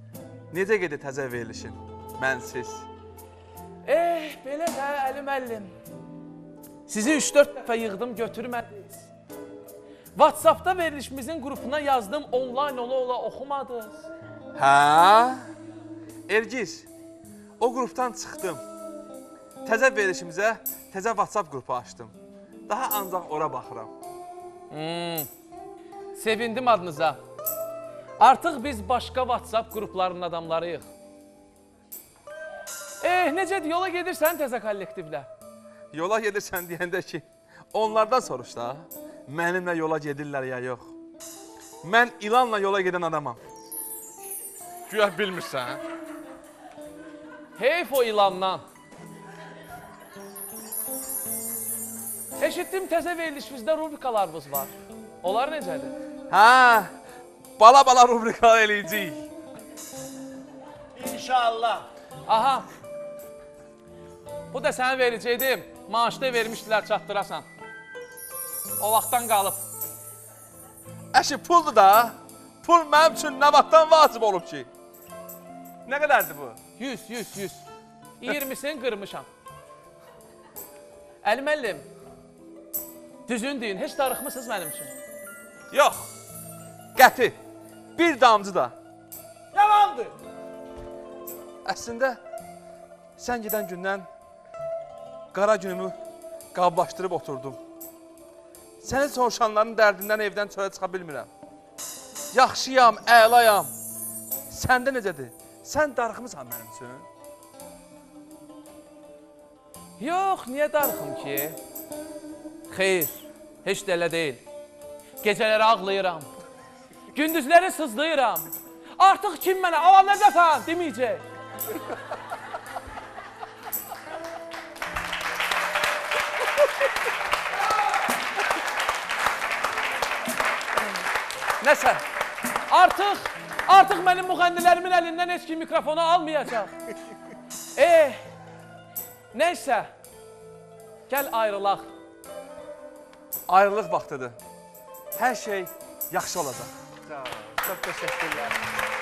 Necə gedir təzə verilişin? Mənsiz. Eh, belə də Əli müəllim. Sizi 3-4 dəfə yığdım, götürmədiniz. WhatsApp-da verilişimizin qrupuna yazdım, onlayn ola ola oxumadınız. Hə? Elgiz, o qrupdan çıxdım. Təzə verilişimizə təzə WhatsApp qrupu açdım. Daha ancaq ora baxıram. Sevindim adınıza. Artıq biz başqa WhatsApp qruplarının adamlarıyıq. Eh, necədir? Yola gedirsən təzə kollektivlə? Yola gedirsən deyəndə ki, onlardan soruş da. Mənimlə yola gedirlər ya yox. Mən ilanla yola gedən adamam. Güya bilmirsən? Heyf o ilandan. Eşitdim təzə verilişimizdə rubrikalarımız var. Onlar necədir? Hə, bala-bala rubrika eləyəcəyik. İnşallah. Aha. Bu da sənə verəcəkdim. Maaşda vermişdilər çatdırasan. O vaxtdan qalıb. Əşi puldur da. Pul mənim üçün nə vaxtdan vacib olub ki? Nə qədərdir bu? 100, 100, 100. 20-sini qırmışam. Əli müəllim, düzün deyin, heç darıxmısınız mənim üçün. Yox. Qəti. Bir damcı da. Yalandır. Əslində sən gedən gündən qara günümü qablaşdırıb oturdum. Sənin soruşanların dərdindən evdən çölə çıxa bilmirəm. Yaxşıyam, əlayam. Səndə necədir? Sən darıxmısan mənim üçün? Yox, niyə darıxım ki? Xeyr, heç də elə deyil. Gecələri ağlayıram. Gündüzləri sızlayıram. Artıq kim mənə avan necəsən deməyəcək. Nəsə? Artıq, artıq mənim müğənnilərimin əlindən heç kim mikrofonu almayacaq. Eh, nəysə, gəl ayrılaq. Ayrılıq vaxtıdır. Hər şey yaxşı olacaq. Sağ ol. Çok teşekkürler.